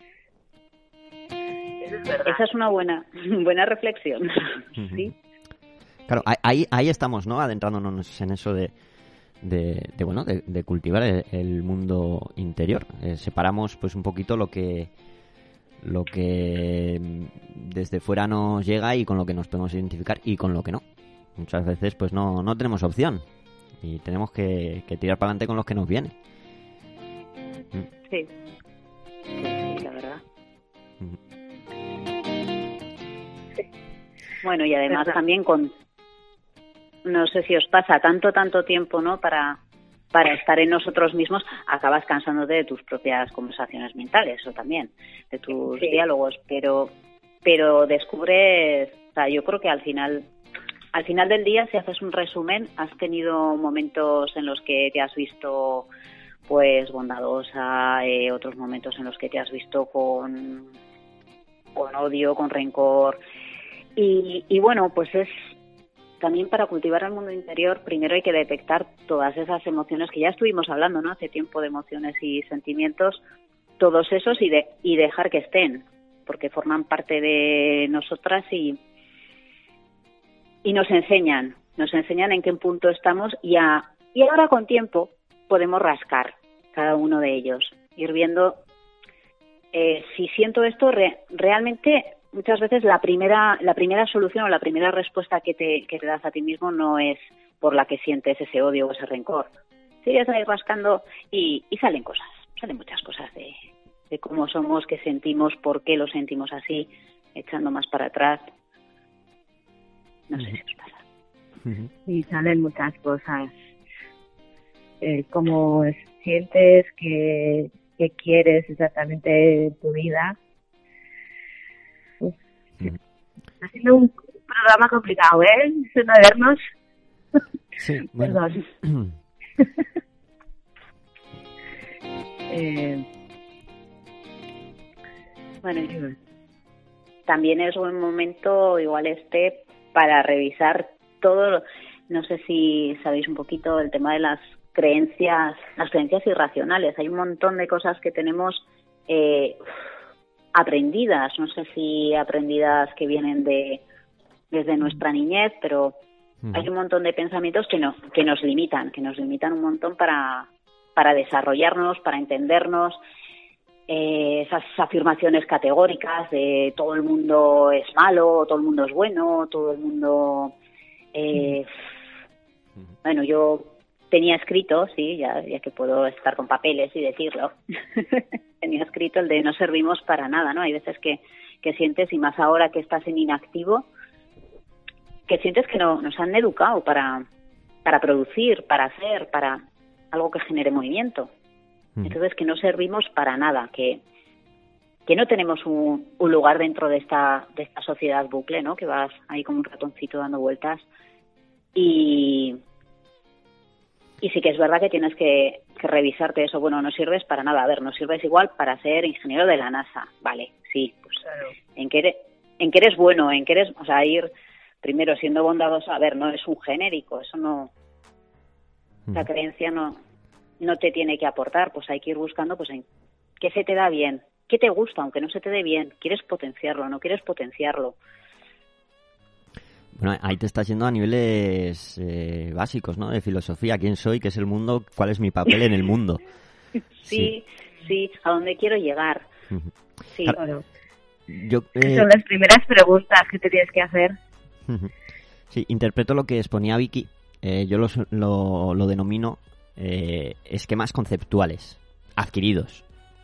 Eso es verdad. Esa es una buena, buena reflexión. Sí. Claro, ahí- ahí, estamos, ¿no? Adentrándonos en eso de, de, de, bueno, de, de cultivar el, el mundo interior. Eh, separamos, pues, un poquito lo que lo que desde fuera nos llega y con lo que nos podemos identificar y con lo que no. Muchas veces, pues, no, no tenemos opción y tenemos que, que tirar para adelante con los que nos viene. Sí. Sí, la verdad. Bueno, y además Verdad. también con, no sé si os pasa tanto, tanto tiempo, ¿no? Para, para estar en nosotros mismos, acabas cansándote de tus propias conversaciones mentales o también de tus Sí. diálogos, pero, pero descubres, o sea, yo creo que al final, al final del día, si haces un resumen, has tenido momentos en los que te has visto pues bondadosa, eh, otros momentos en los que te has visto con, con odio, con rencor. Y, y bueno, pues es también para cultivar el mundo interior, primero hay que detectar todas esas emociones que ya estuvimos hablando, ¿no? Hace tiempo de emociones y sentimientos, todos esos y, de, y dejar que estén, porque forman parte de nosotras y, y nos enseñan, nos enseñan en qué punto estamos y, a, y ahora con tiempo podemos rascar cada uno de ellos, ir viendo eh, si siento esto re- realmente muchas veces la primera la primera solución o la primera respuesta que te, que te das a ti mismo no es por la que sientes ese odio o ese rencor. Sigues ahí rascando y, y salen cosas, salen muchas cosas de, de cómo somos, qué sentimos, por qué lo sentimos así, echando más para atrás. No sé si os pasa. Y salen muchas cosas. Eh, cómo sientes que qué quieres exactamente tu vida. Ha sido un programa complicado, ¿eh? Eso no vernos. Sí, bueno. Perdón. eh, Bueno, también es buen momento, igual este, para revisar todo. lo- No sé si sabéis un poquito el tema de las creencias, las creencias irracionales. Hay un montón de cosas que tenemos eh, aprendidas. No sé si aprendidas que vienen de desde nuestra niñez, pero hay un montón de pensamientos que nos que nos limitan, que nos limitan un montón para para desarrollarnos, para entendernos eh, esas afirmaciones categóricas de todo el mundo es malo, todo el mundo es bueno, todo el mundo... eh, Bueno, yo tenía escrito, sí, ya, ya que puedo estar con papeles y decirlo, tenía escrito el de no servimos para nada, ¿no? Hay veces que, que sientes, y más ahora que estás en inactivo, que sientes que no, nos han educado para, para producir, para hacer, para algo que genere movimiento. Entonces, que no servimos para nada, que, que no tenemos un, un lugar dentro de esta, de esta sociedad bucle, ¿no? Que vas ahí como un ratoncito dando vueltas. Y, y sí que es verdad que tienes que, que revisarte eso. Bueno, no sirves para nada. A ver, no sirves igual para ser ingeniero de la NASA. Vale, sí, pues en que eres, en que eres bueno, en que eres, o sea, ir primero siendo bondadoso. A ver, no es un genérico, eso no, la creencia no, no te tiene que aportar, pues hay que ir buscando pues en qué se te da bien, qué te gusta, aunque no se te dé bien, quieres potenciarlo, no quieres potenciarlo. Bueno, ahí te estás yendo a niveles eh, básicos, ¿no? De filosofía. ¿Quién soy? ¿Qué es el mundo? ¿Cuál es mi papel en el mundo? Sí, sí, a dónde quiero llegar. Sí, claro. Yo, eh, Son las primeras preguntas que te tienes que hacer. Sí, interpreto lo que exponía Vicky. Eh, yo los- lo, lo denomino eh, esquemas conceptuales adquiridos.